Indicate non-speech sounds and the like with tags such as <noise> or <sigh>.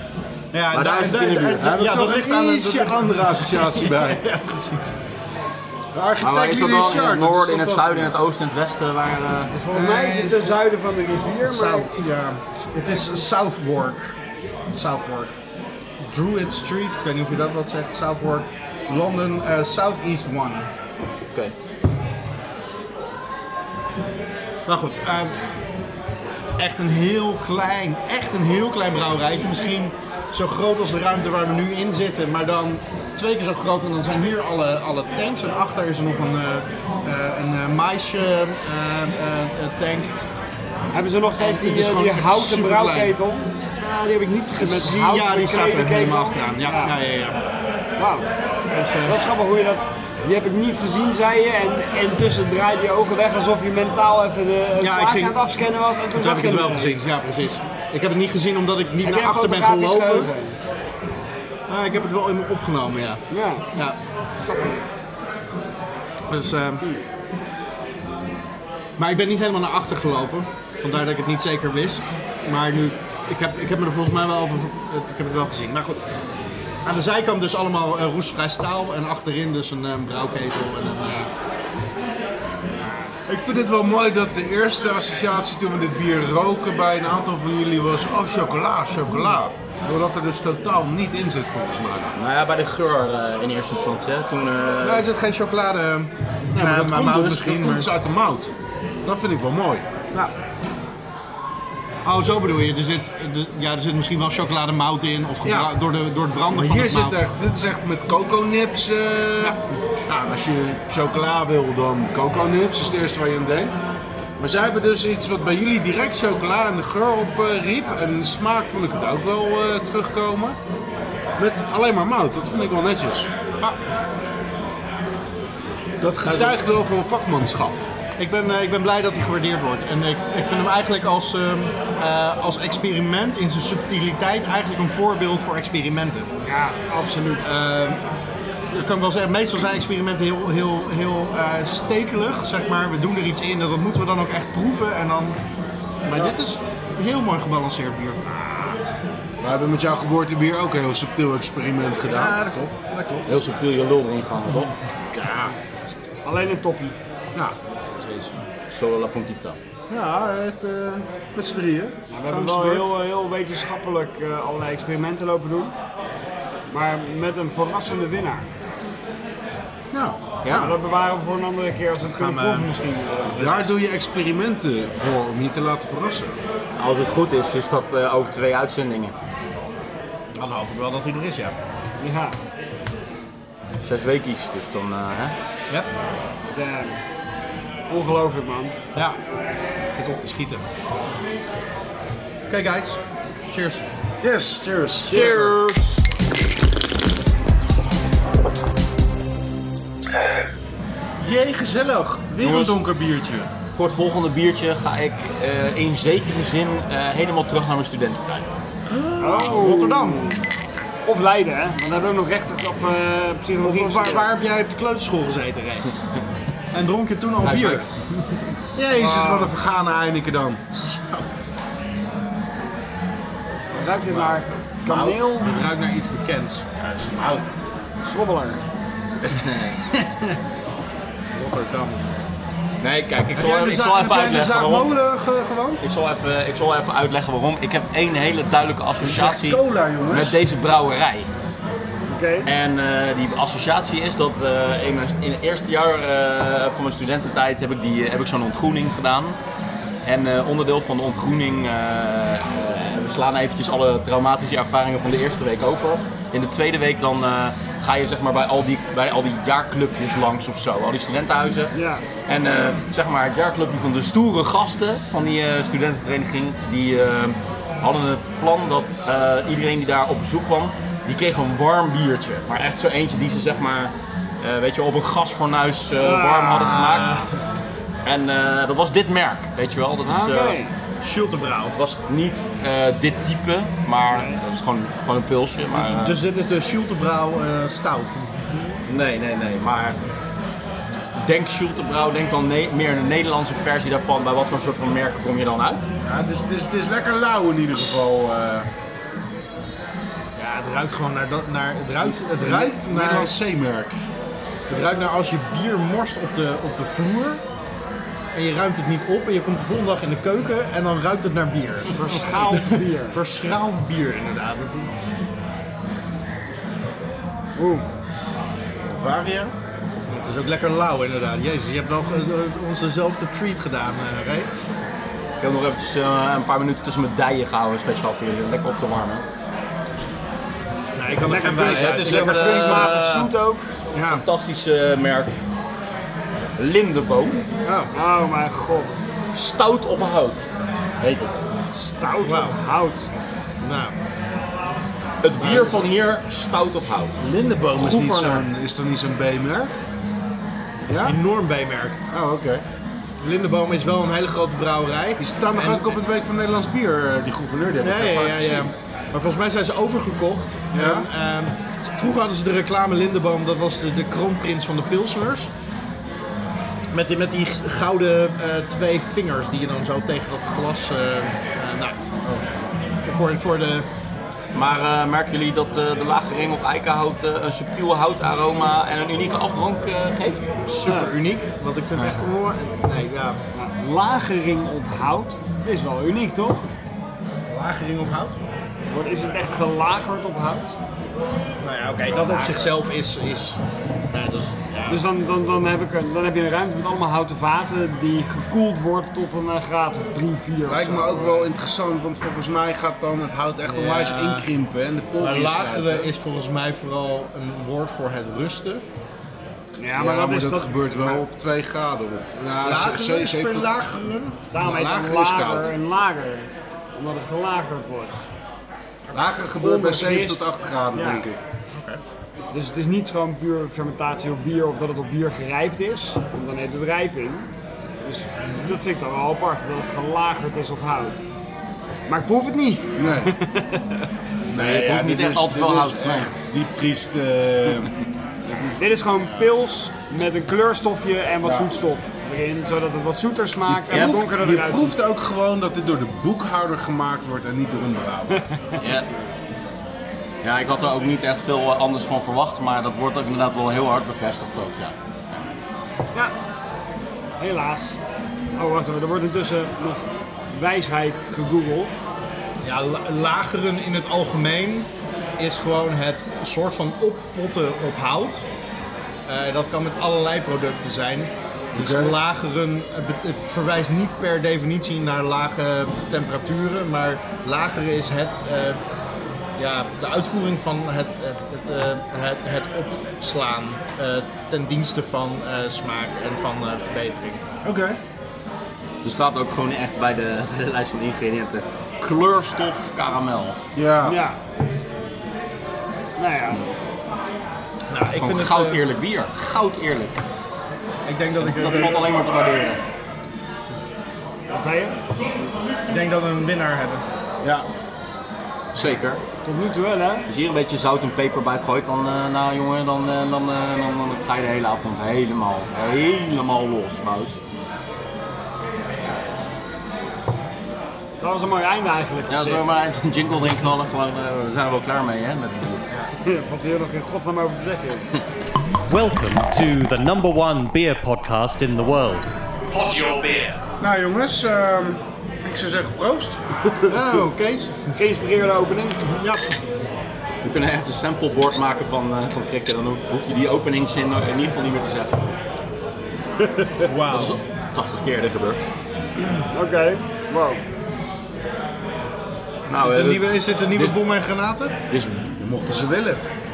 Ja, Maar daar is het in de buurt. Ja, Daar heb ik dat toch ligt een aan het- dat ietsje ligt- andere associatie bij. <laughs> Ja, precies. De Maar waar is architect dat die dan? In het Short. noorden, in het zuiden, in het oosten, in het westen? Waar, eh, Volgens mij zit het ten zuiden van de rivier, maar... South, ja. Het is Southwark. Southwark. Druid Street, ik weet niet of je dat wat zegt. Southwark. London, eh Southeast One. Oké. Maar goed, eh, echt een heel klein, echt een heel klein brouwerijtje. Misschien zo groot als de ruimte waar we nu in zitten, maar dan twee keer zo groot. En dan zijn hier alle, alle tanks. En achter is er nog een, eh, eh, een eh, maisje eh, eh, eh, tank. Hebben ze nog steeds die, Het is eh, gewoon die echt houten superklein. brouwketel? Ja, die heb ik niet Met gezien. hout ja, die staat er beklede helemaal ketel. achteraan. Ja, ja, Dus, eh, Ja. ja. ja. Wauw. Dat is grappig hoe je dat... Die heb ik niet gezien, zei je. En intussen draaide je ogen weg alsof je mentaal even de Ja, ik ja, plaatje ging- aan het afscannen was. En toen Toen zag heb ik je het wel ineens. gezien, ja precies. Ik heb het niet gezien omdat ik niet Heb naar jij een achter ben fotografisch gelopen. geheugen? Maar ik heb het wel in me opgenomen, ja. Ja. ja. Dus, ehm, Maar ik ben niet helemaal naar achter gelopen. Vandaar dat ik het niet zeker wist. Maar nu, ik heb, ik heb me er volgens mij wel over... Ik heb het wel gezien, maar goed. Aan de zijkant dus allemaal eh, ehm, roestvrij staal en achterin dus een eh, brouwketel en een... eh, Ik vind het wel mooi dat de eerste associatie toen we dit bier roken bij een aantal van jullie was, oh chocola, chocola. Doordat er dus totaal niet in zit volgens mij. Nou ja, bij de geur eh, in eerste instantie. Hè. Toen, eh, Nou, er zit geen chocolade. Nee, maar dat komt dus, dat misschien. komt maar- dus uit de mout. Dat vind ik wel mooi. Nou. Oh, zo bedoel je. Er zit, er, ja, er zit misschien wel chocolademout in. Of gebra- Ja. door, de, door het branden Maar van hier het mout. zit echt, dit is echt met coconips. eh Nou, als je chocola wil, dan coconips is het eerste waar je aan denkt. Maar zij hebben dus iets wat bij jullie direct chocola en de geur op eh, riep. En de smaak vond ik het ook wel eh, terugkomen. Met alleen maar mout, dat vind ik wel netjes. Ah. Maar dat getuigt wel van vakmanschap. Ik ben, eh, ik ben blij dat hij gewaardeerd wordt. En ik, ik vind hem eigenlijk als, ehm, eh, als experiment in zijn subtiliteit eigenlijk een voorbeeld voor experimenten. Ja, absoluut. Ehm, dat kan ik wel zeggen, meestal zijn experimenten heel, heel, heel eh, stekelig, zeg maar. We doen er iets in en dat moeten we dan ook echt proeven. En dan... Maar dit is een heel mooi gebalanceerd bier. We hebben met jouw geboortebier ook een heel subtiel experiment gedaan. dat klopt. Dat klopt. Heel subtiel je lul erin gaan, toch? Ja, Alleen een toppie. ja. Solo la puntita. ja het, eh, met z'n drieën. Nou, We hebben wel heel, heel wetenschappelijk eh, allerlei experimenten lopen doen. Maar met een verrassende winnaar. Nou, Maar dat bewaren we voor een andere keer als we het kunnen Gaan we- proeven misschien. Daar doe je experimenten voor om je te laten verrassen. Als het goed is, is dat eh, over twee uitzendingen. Dan hoop ik wel dat hij er is, ja. Ja, Zes weekjes, dus dan... eh, hè? Ja, damn. Ongelooflijk man. ja. Goed op te schieten. Oké, guys. Cheers. Yes, cheers. Cheers! Jee, gezellig. Weer een Jongens. donker biertje. Voor het volgende biertje ga ik eh, in zekere zin eh, helemaal terug naar mijn studententijd. Rotterdam. Of Leiden hè, want daar hebben we ook nog rechts op eh psychologie. Of waar, gestudeerd. waar heb jij op de kleuterschool gezeten, <laughs> Ray? en dronk je toen al Huiswerk. bier? Jezus, wat een vergane Heineken dan. Ruikt het naar kaneel, Het ruikt naar iets bekends. schrobbeler. Rotterdam. Nee, kijk, ik zal, Heb jij in de ik zal zaag- even heb jij in de uitleggen waarom. zaagmolen ge- gewoond? Ik zal, even, ik zal even uitleggen waarom. Ik heb één hele duidelijke associatie cola, jongens. met deze brouwerij. Oké. En eh, die associatie is dat eh, in, mijn, in het eerste jaar eh, van mijn studententijd heb ik, die, eh, heb ik zo'n ontgroening gedaan. En eh, onderdeel van de ontgroening, eh, eh, we slaan eventjes alle traumatische ervaringen van de eerste week over. In de tweede week dan eh, ga je zeg maar bij al, die, bij al die jaarclubjes langs of zo, al die studentenhuizen. Ja. En eh, zeg maar het jaarclubje van de stoere gasten van die eh, studentenvereniging, die eh, hadden het plan dat eh, iedereen die daar op bezoek kwam, die kreeg een warm biertje. Maar echt zo eentje die ze zeg maar, eh, weet je, op een gasfornuis eh, warm hadden gemaakt. En eh, dat was dit merk, weet je wel. Dat is, Oké. eh, Schultebrouw. was niet eh, dit type, maar dat is gewoon, gewoon een pulsje. Maar, eh, Dus dit is de Schultebrouw eh, stout. Nee, nee, nee, maar denk Schultebrouw, denk dan ne- meer een Nederlandse versie daarvan. Bij wat voor soort van merken kom je dan uit? Ja, het, is, het, is, het is lekker lauw in ieder geval. eh. Ja, het ruikt gewoon naar... dat- naar het ruikt, het ruikt naar... Nederlands C-merk. Het ruikt naar als je bier morst op de, op de vloer. En je ruimt het niet op en je komt de volgende dag in de keuken en dan ruikt het naar bier. Verschaald bier. Verschraald bier inderdaad. Het- Oeh. Varia? Het is ook lekker lauw inderdaad. Jezus, je hebt wel eh, ons dezelfde treat gedaan, eh Ray. Ik heb nog eventjes eh, een paar minuten tussen mijn dijen gehouden, speciaal voor jullie, om lekker op te warmen. Nee, ik kan Lekker wijs kunst- uit. het is Ik heb- lekker, Lekker kunstmatig eh, zoet ook. Ja. Fantastisch eh, merk. Lindeboom. Oh mijn god. Stout op hout, heet het. Stout op Wauw. hout. Nou, Het bier van hier, stout op hout. Lindeboom is, Goed niet voor zo'n, is toch niet zo'n B-merk? Ja? enorm B-merk. Oh, oké. Lindeboom is wel een hele grote brouwerij. Die staan nog En- ook op het Week van Nederlands Bier, eh, die gouverneur. Die heb ik Ja, ja, vaak ja, gezien. ja. Maar volgens mij zijn ze overgekocht. Ja. En, ehm, vroeger hadden ze de reclame Lindeboom, dat was de, de kroonprins van de Pilsners. Met die, met die g- gouden eh, twee vingers die je dan zo tegen dat glas. eh, eh, nou, oh. voor, voor de Maar eh, merken jullie dat eh, de lage ring op eikenhout eh, een subtiel houtaroma en een unieke afdronk eh, geeft? Super uniek, want ik vind het echt mooi. Nee, ja. Lagering op hout is wel uniek, toch? Lagering op hout? Wordt- Is het echt gelagerd op hout? Nou ja, oké, dat op zichzelf is. is nee, dat is ja. Dus dan, dan, dan, heb ik een, dan heb je een ruimte met allemaal houten vaten die gekoeld wordt tot een eh, graad of 3, 4 of Lijkt zo. me ook wel interessant, want volgens mij gaat dan het hout echt onwijs Ja. inkrimpen en de maar poren lagere is volgens mij vooral een woord voor het rusten. Ja, maar dat is dat, dat... gebeurt wel op 2 graden. of- Ja, Lagere is per 70. lagere. Daarom heet het Lager is koud. lager en lager. Omdat het gelagerd wordt. Lager gebeurt bij Onder 7 mist. tot 8 graden, Ja. denk ik. Dus het is niet gewoon puur fermentatie op bier of dat het op bier gerijpt is. Want dan heet het rijping. Dus dat vind ik dan wel apart, dat het gelagerd is op hout. Maar ik proef het niet. Nee. nee, ja, proef niet dit echt is- al te dit veel is hout, nee. echt diep triest. eh, Dit is gewoon pils met een kleurstofje en wat zoetstof erin. Zodat het wat zoeter smaakt en je wat proeft- donkerder je eruit ziet. proeft ook gewoon dat dit door de boekhouder gemaakt wordt en niet door een brouwer. Ja. Ja, ik had er ook niet echt veel eh, anders van verwacht, maar dat wordt ook inderdaad wel heel hard bevestigd ook, ja. Ja, helaas. Oh, wacht even. Er wordt intussen nog wijsheid gegoogeld. Ja, la- lageren in het algemeen is gewoon het soort van oppotten op hout. Eh, dat kan met allerlei producten zijn. Dus Oké. lageren eh, be- het verwijst niet per definitie naar lage temperaturen, maar lageren is het, eh, ja, de uitvoering van het, het, het, eh, het, het opslaan eh, ten dienste van eh, smaak en van eh, verbetering. Oké. Er staat ook gewoon echt bij de, <laughs> bij de lijst van ingrediënten kleurstof karamel. Ja. Ja. Nou ja, Nou, ik Gewoon het, goud eh, eerlijk bier. Goud eerlijk. Ik denk dat ik Dat eh, valt alleen maar te waarderen. wat zei je? Ik denk dat we een winnaar hebben. ja. Zeker. Tot nu toe wel, hè? Als je hier een beetje zout en peper bij het gooit, dan, eh, nou jongen, dan, eh, dan, eh, dan, dan ga je de hele avond helemaal, helemaal los, Maus. Dat was een mooi einde eigenlijk. Ja, op zich. zullen we maar even een jingle erin knallen? Gewoon, eh, we zijn er wel klaar mee, hè? Met het bier. <laughs> Wat hier nog in godsnaam over te zeggen is. Welcome to the number one beer podcast in the world. Pod your beer. Nou jongens, ehm, ik zou zeggen proost. Oh, Kees. Geïnspireerde opening. Eh, Ja. We kunnen echt een sampleboard maken van, eh van krikken, dan hoef, hoef je die openingszin in ieder geval niet meer te zeggen. <laughs> Wauw. Dat is al 80 keer eerder <clears throat> gebeurd. Oké, wow. Nou, Een eh, nieuwe- Is dit een nieuwe dit- bom en granaten? This, Mochten ze willen.